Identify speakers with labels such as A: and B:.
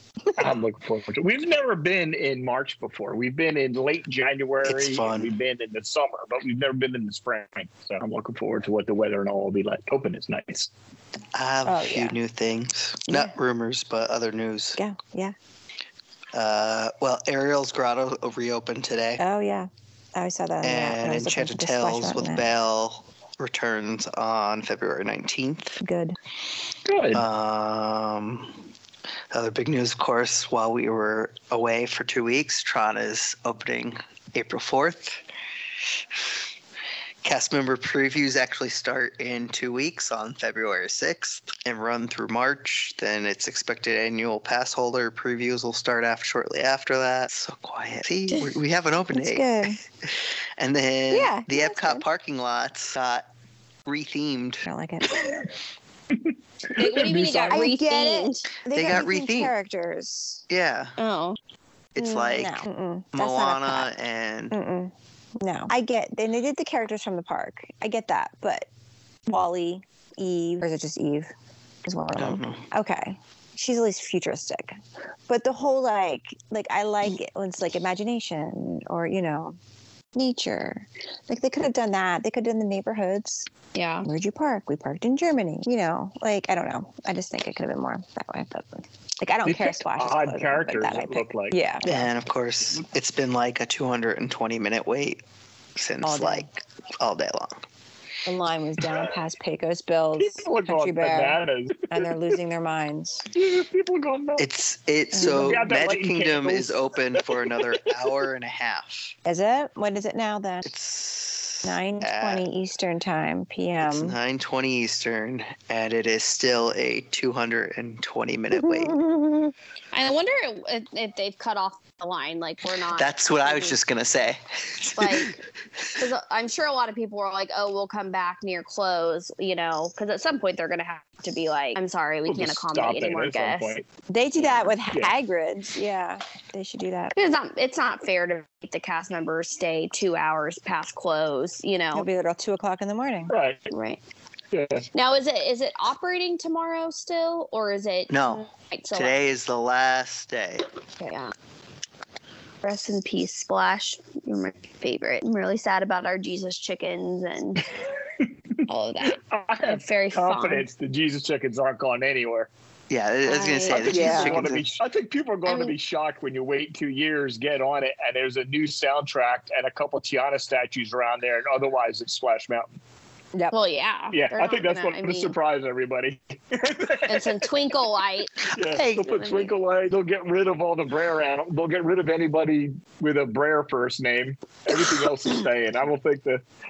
A: I'm looking forward to it. We've never been in March before. We've been in late January.
B: It's fun.
A: and We've been in the summer, but we've never been in the spring. So I'm looking forward to what the weather and all will be like. Hoping it's nice.
B: I have
C: Oh,
B: a few
C: yeah.
B: new things. Not rumors, but other news.
C: Yeah, yeah.
B: Uh, well, Ariel's Grotto reopened today,
C: Oh yeah, I always saw that. On the app,
B: and
C: I was looking
B: Enchanted
C: for the splash
B: Tales
C: mountain
B: with
C: app.
B: Belle returns on February 19th.
C: Good.
A: Good.
B: Uh, Um, other big news, of course, while we were away for two weeks, Tron is opening April 4th. Cast member previews actually start in two weeks on February 6th and run through March. Then it's expected annual pass holder previews will start after shortly after that. So quiet. See, we- we have an open
C: That's
B: date.
C: good.
B: And then
C: Yeah,
B: the
C: yeah, that's
B: Epcot
C: good.
B: parking lots got rethemed.
C: I like it.
D: They- what do you mean you got
C: I get it.
D: rethemed?
B: They got rethemed.
C: characters.
B: Yeah,
D: Oh,
B: it's
D: Mm,
B: like
D: no.
C: Mm-mm, that's not
B: Moana
C: Epcot.
B: and
C: Mm-mm. No, I get. And they did the characters from the park. I get that, but Wally, Eve, or is it just Eve? Is one
B: I
C: of
B: don't
C: them.
B: know.
C: Okay, she's at least futuristic. But the whole like, like I like it when it's like imagination or you know, nature. Like they could have done that. They could have done the neighborhoods.
D: yeah.
C: Where'd you park? We parked in Germany. You know, like I don't know. I just think it could have been more that way. But like I don't
A: They
C: care.
A: picked
C: Splash.
A: Odd
C: is closing, but
A: characters
C: that I
A: it
C: picked.
A: looked like.
C: Yeah.
B: And of course, it's been like a 220 minute wait since
C: All day.
B: like all day long.
C: The line was down past Pecos Bills,
A: People are
C: Country
A: going
C: Bear,
A: bananas.
C: and they're losing their minds.
A: People are going nuts.
B: It's it so
A: Yeah, they're
B: Magic
A: lighting
B: Kingdom
A: candles.
B: is open for another hour and a half.
C: Is it? What is it now then?
B: It's
C: Nine
B: at-
C: twenty Eastern Time
B: It's
C: PM.
B: 9:20 Eastern, and it is still a 220 minute wait.
D: I wonder if, if they've cut off the line. Like we're not.
B: That's what I was
D: Mhm.
B: just gonna say.
D: like because i'm sure a lot of people were like oh we'll come back near close you know because at some point they're gonna have to be like i'm sorry we
A: We'll
D: can't
A: just stop
D: accommodate
A: it
D: any more
A: at some
D: guests
A: point.
C: They do that with
A: Yeah.
C: Hagrid's. Yeah, they should do that.
D: it's not it's not fair to make the cast members stay two hours past close you
C: They'll
D: know
C: be there till two o'clock in the morning.
A: Right.
D: right
A: Yeah.
D: now is it is it operating tomorrow still or is it
B: No.
D: like, so
B: Today is the last day.
D: yeah rest in peace splash you're my favorite i'm really sad about our jesus chickens and all of that
A: I
D: I'm
A: have
D: very fond.
A: confidence the Jesus chickens aren't going anywhere.
B: Yeah, I was gonna
D: I-
B: say
A: I think,
B: the
C: Yeah.
A: people are
B: chickens.
A: gonna be, I think people are going
D: mean-
A: to be shocked when you wait two years, get on it, and there's a new soundtrack and a couple Tiana statues around there, and otherwise it's Splash Mountain.
C: Yep.
D: well yeah
A: Yeah,
D: they're
A: I think
D: not
A: that's
D: gonna-
A: going
D: I
A: to
D: mean-
A: surprise everybody.
D: and some twinkle light.
A: Yeah,
B: Hey.
A: they'll put Twinkle Light. They'll get rid of all the Brer animals. They'll get rid of anybody with a Brer first name. Everything else is staying. I don't think the,